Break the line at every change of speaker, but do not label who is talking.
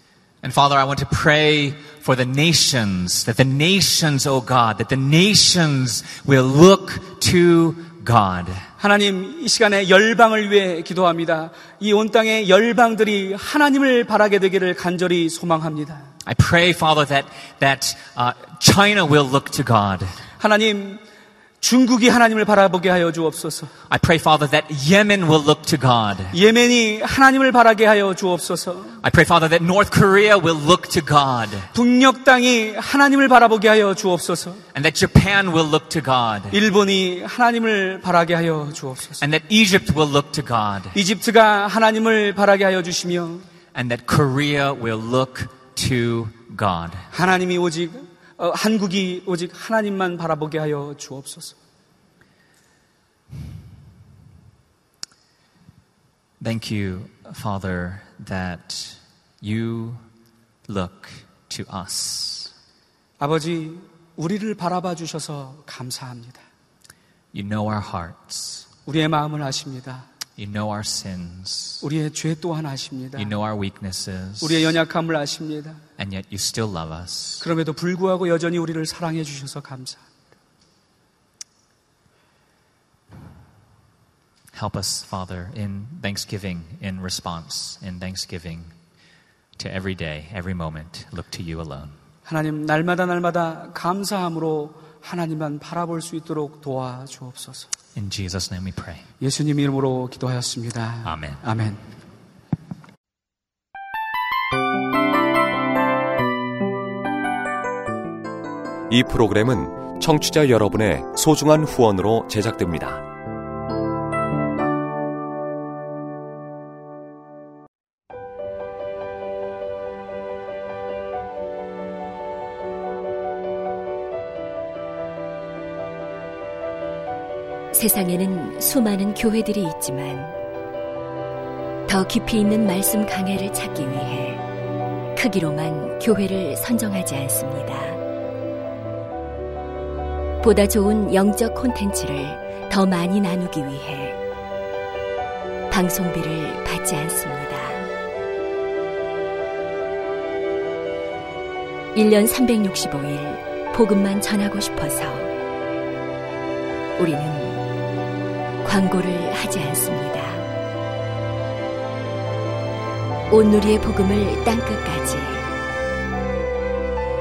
And Father, I want to pray for the nations, that the nations, O God, that the nations will look to God.
하나님, 이 시간에 열방을 위해 기도합니다. 이 온 땅의 열방들이 하나님을 바라게 되기를 간절히 소망합니다.
I pray, Father, that, that uh, China will look to God.
하나님, 중국이 하나님을 바라보게 하여 주옵소서.
I pray, Father, that Yemen will look to God.
예멘이 하나님을 바라게 하여 주옵소서.
I pray, Father, that North Korea will look to God
북녘 땅이 하나님을 바라보게 하여 주옵소서.
and that Japan will look to God
일본이 하나님을 바라게 하여 주옵소서.
and that Egypt will look to God
이집트가 하나님을 바라게 하여 주시며
and that Korea will look to God.
하나님이 오직 어, 한국이 오직 하나님만 바라보게 하여 주옵소서.
Thank you, Father, that you look to us.
아버지, 우리를 바라봐 주셔서 감사합니다.
You know our hearts.
우리의 마음을 아십니다.
You know our sins.
우리의 죄 또한 아십니다.
You know our weaknesses.
우리의 연약함을 아십니다.
And yet you still love us.
그럼에도 불구하고 여전히 우리를 사랑해 주셔서 감사.
Help us, Father, in thanksgiving, in response, in thanksgiving to every day, every moment. Look to you alone.
하나님 날마다 날마다 감사함으로 하나님만 바라볼 수 있도록 도와주옵소서.
In Jesus' name we pray.
예수님 이름으로 기도하였습니다.
아멘.
아멘.
이 프로그램은 청취자 여러분의 소중한 후원으로 제작됩니다.
세상에는 수많은 교회들이 있지만 더 깊이 있는 말씀 강해를 찾기 위해 크기로만 교회를 선정하지 않습니다. 보다 좋은 영적 콘텐츠를 더 많이 나누기 위해 방송비를 받지 않습니다. 1년 365일 복음만 전하고 싶어서 우리는 광고를 하지 않습니다. 온누리의 복음을